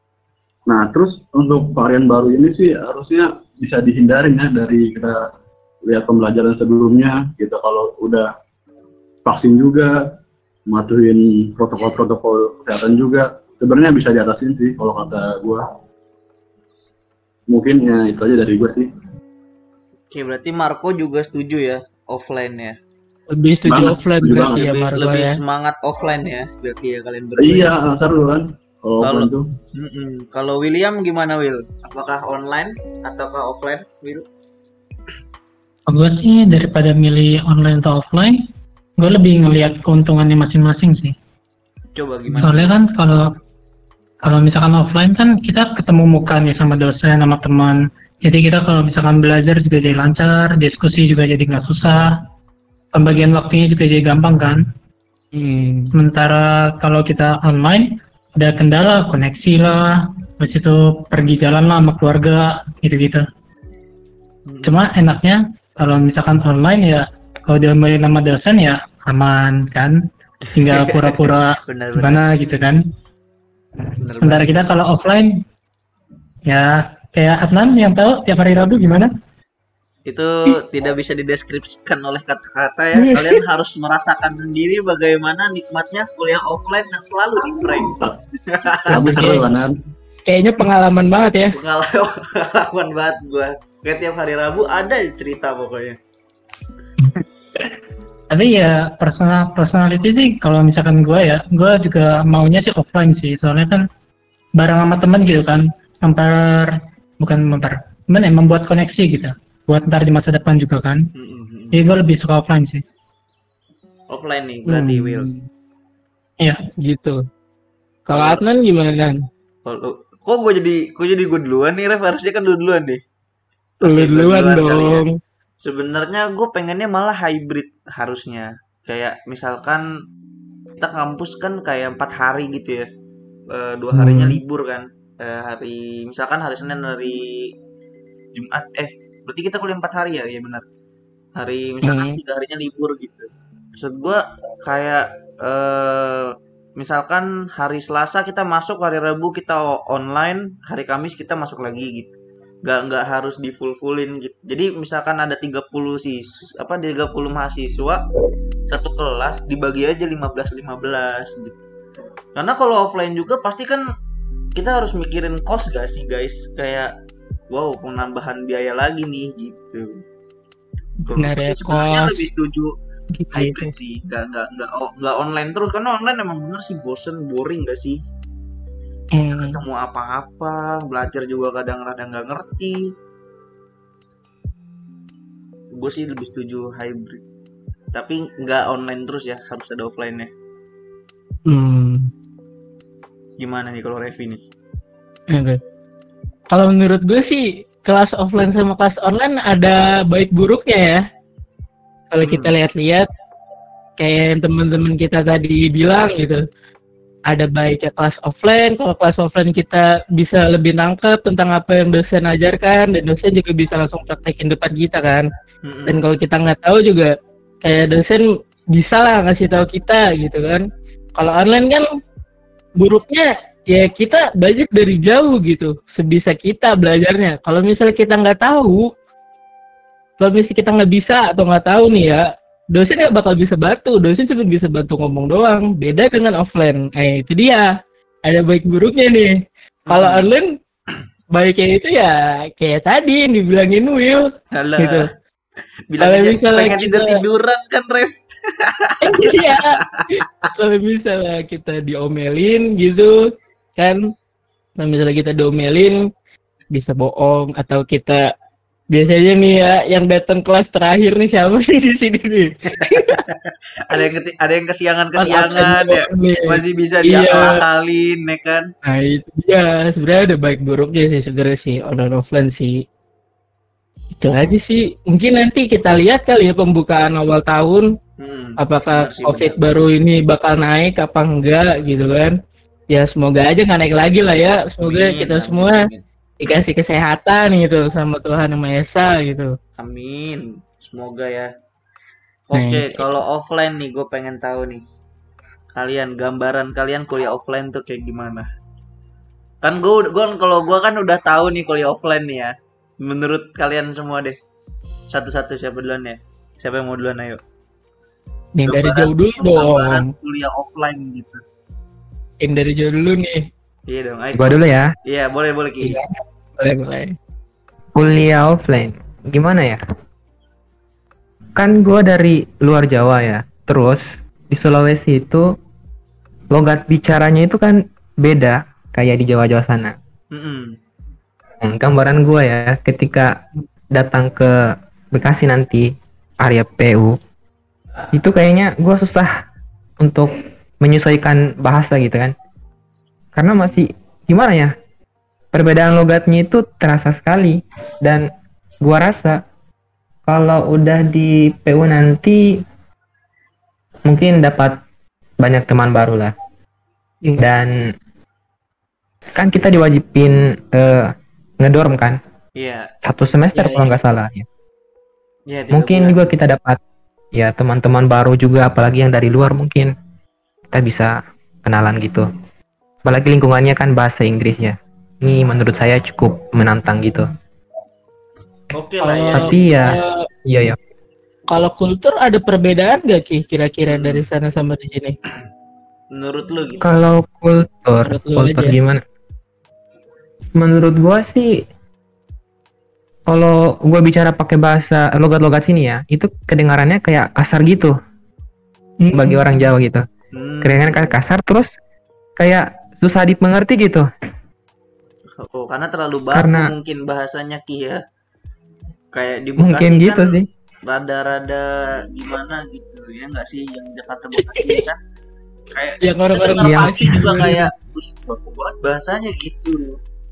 Nah terus untuk varian baru ini sih harusnya bisa dihindarin ya dari kita lihat pembelajaran sebelumnya gitu kalau udah vaksin juga mematuhin protokol-protokol kesehatan juga sebenarnya bisa diatasin sih kalau kata gue mungkin ya itu aja dari gue sih Oke, berarti Marco juga setuju ya offline ya. Lebih setuju Banget, offline setuju berarti ya lebih Marco lebih ya. semangat offline ya. Berarti ya kalian berdua. iya seru kan kalau Mm-mm. Kalau William gimana Will? Apakah online ataukah offline? Will? Gue sih daripada milih online atau offline, gue lebih ngelihat keuntungannya masing-masing sih. Coba gimana? Soalnya kan kalau kalau misalkan offline kan kita ketemu muka nih sama dosen sama teman. Jadi kita kalau misalkan belajar juga jadi lancar, diskusi juga jadi nggak susah. Pembagian waktunya juga jadi gampang kan. Hmm. Sementara kalau kita online ada kendala koneksi lah, habis itu pergi jalan lah sama keluarga gitu-gitu. Hmm. Cuma enaknya kalau misalkan online ya kalau diomelin sama dosen ya aman kan, tinggal pura-pura gimana gitu kan. Sementara kita kalau offline ya kayak Adnan yang tahu tiap hari Rabu gimana? Itu tidak bisa dideskripsikan oleh kata-kata ya. Kalian harus merasakan sendiri bagaimana nikmatnya kuliah offline yang selalu di prank. tapi seru Kayaknya pengalaman banget ya. Pengalaman pengalaman banget gua. Kayak tiap hari Rabu ada cerita pokoknya. Tapi ya personal personality sih kalau misalkan gue ya, gue juga maunya sih offline sih. Soalnya kan bareng sama temen gitu kan, memper bukan memper, temen ya membuat koneksi gitu. Buat ntar di masa depan juga kan. Mm-mm. Jadi gue lebih suka offline sih. Offline nih berarti Hmm. Will. Iya. Gitu. Kalau Adnan gimana kan? Kalau kok gue jadi kok jadi gue duluan nih Ref harusnya kan lu duluan deh. Lu duluan duluan ya. dong. Sebenarnya gue pengennya malah hybrid harusnya. Kayak misalkan kita kampus kan kayak empat hari gitu ya. Eh, dua harinya Hmm. libur kan. Eh, hari misalkan hari Senin hari Jumat eh berarti kita kuliah empat hari ya iya benar. Hari misalkan Hmm. tiga harinya libur gitu. Maksud gue kayak eh misalkan hari Selasa kita masuk hari Rabu kita online hari Kamis kita masuk lagi gitu nggak nggak harus di full fullin gitu jadi misalkan ada 30 sis apa 30 mahasiswa satu kelas dibagi aja 15 15 gitu karena kalau offline juga pasti kan kita harus mikirin cost gak sih guys kayak wow penambahan biaya lagi nih gitu Benar ya, sebenarnya lebih setuju Gitu. hybrid sih nggak nggak nggak oh, nggak online terus karena online emang bener sih bosen boring gak sih Hmm. ketemu apa-apa belajar juga kadang-kadang nggak ngerti gue sih lebih setuju hybrid tapi nggak online terus ya harus ada offline nya Hmm. gimana nih kalau Revi nih Oke. Kalau menurut gue sih kelas offline sama kelas online ada baik buruknya ya. Kalau Hmm. kita lihat-lihat kayak yang teman-teman kita tadi bilang gitu. Ada baiknya kelas offline, kalau kelas offline kita bisa lebih nangkep tentang apa yang dosen ajarkan dan dosen juga bisa langsung praktekin depan kita kan. Mm-mm. Dan kalau kita nggak tahu juga kayak dosen bisa lah ngasih tahu kita gitu kan. Kalau online kan buruknya ya kita belajar dari jauh gitu. Sebisa kita belajarnya. Kalau misalnya kita nggak tahu kalau misalnya kita nggak bisa atau nggak tahu nih ya dosen nggak bakal bisa bantu. Dosen cuma bisa bantu ngomong doang. Beda dengan offline. Eh itu dia. Ada baik buruknya nih. Kalau Hmm. online baiknya itu ya kayak tadi yang dibilangin Will. Alah, gitu. Bilang Kalau misalnya pengen kita- tidur tiduran kan Rev Iya. Kalau misalnya kita diomelin gitu kan, kalau misalnya kita diomelin bisa bohong atau kita biasanya nih ya yang datang kelas terakhir nih siapa sih di sini nih? ada yang keti- ada yang kesiangan kesiangan ya masih bisa Iya. diakalin ya kan Nah itu dia sebenarnya ada baik buruknya sih sebenarnya sih online offline sih. Itu aja sih. Mungkin nanti kita lihat kali ya pembukaan awal tahun Hmm, apakah benar sih, COVID benar. baru ini bakal naik apa enggak gitu kan ya semoga aja nggak naik lagi lah ya semoga Amin, kita amin, semua amin. dikasih kesehatan gitu sama Tuhan yang Maha Esa gitu Amin. Semoga ya. Nah, Oke, iya. kalau offline nih gue pengen tahu nih. Kalian gambaran kalian kuliah offline tuh kayak gimana? Kan gue gua kalau gue kan udah tahu nih kuliah offline nih ya. Menurut kalian semua deh. Satu-satu siapa duluan ya? Siapa yang mau duluan ayo? Nih dari jauh dulu gambaran dong. kuliah offline gitu. Ini dari jauh dulu nih. Iya dong. Ayo. Gua dulu ya. Iya, boleh boleh Ki. Iya. Boleh boleh. Kuliah offline. Gimana ya? Kan gua dari luar Jawa ya. Terus di Sulawesi itu logat bicaranya itu kan beda kayak di Jawa-Jawa sana. Mm-mm. Hmm, gambaran gua ya ketika datang ke Bekasi nanti area PU itu kayaknya gua susah untuk menyesuaikan bahasa gitu kan karena masih gimana ya perbedaan logatnya itu terasa sekali dan gua rasa kalau udah di PU nanti mungkin dapat banyak teman baru lah Iya. dan kan kita diwajibin eh, ngedorm kan Iya. satu semester Iya, kalau iya. nggak salah ya. Iya, tiga mungkin bulan. juga kita dapat ya teman-teman baru juga apalagi yang dari luar mungkin kita bisa kenalan gitu apalagi lingkungannya kan bahasa Inggrisnya ini menurut saya cukup menantang gitu Oke lah ya. Tapi ya- eh, iya ya kalau kultur ada perbedaan gak Ki kira-kira dari sana sama di sini? Menurut lu gitu. kalau kultur Menurut kultur aja. gimana menurut gua sih kalau gua bicara pakai bahasa logat-logat sini ya itu kedengarannya kayak kasar gitu Hmm. bagi orang Jawa gitu Kedengaran kayak kasar terus kayak susah dimengerti gitu. Oh, karena terlalu baku Karena- mungkin bahasanya Ki ya. Kayak di Bekasi mungkin kan gitu sih. rada-rada gimana gitu ya nggak sih? Yang Jakarta Bekasi kan? Kayak Yang orang-orang pagi juga kayak "Wih, baku banget bahasanya gitu.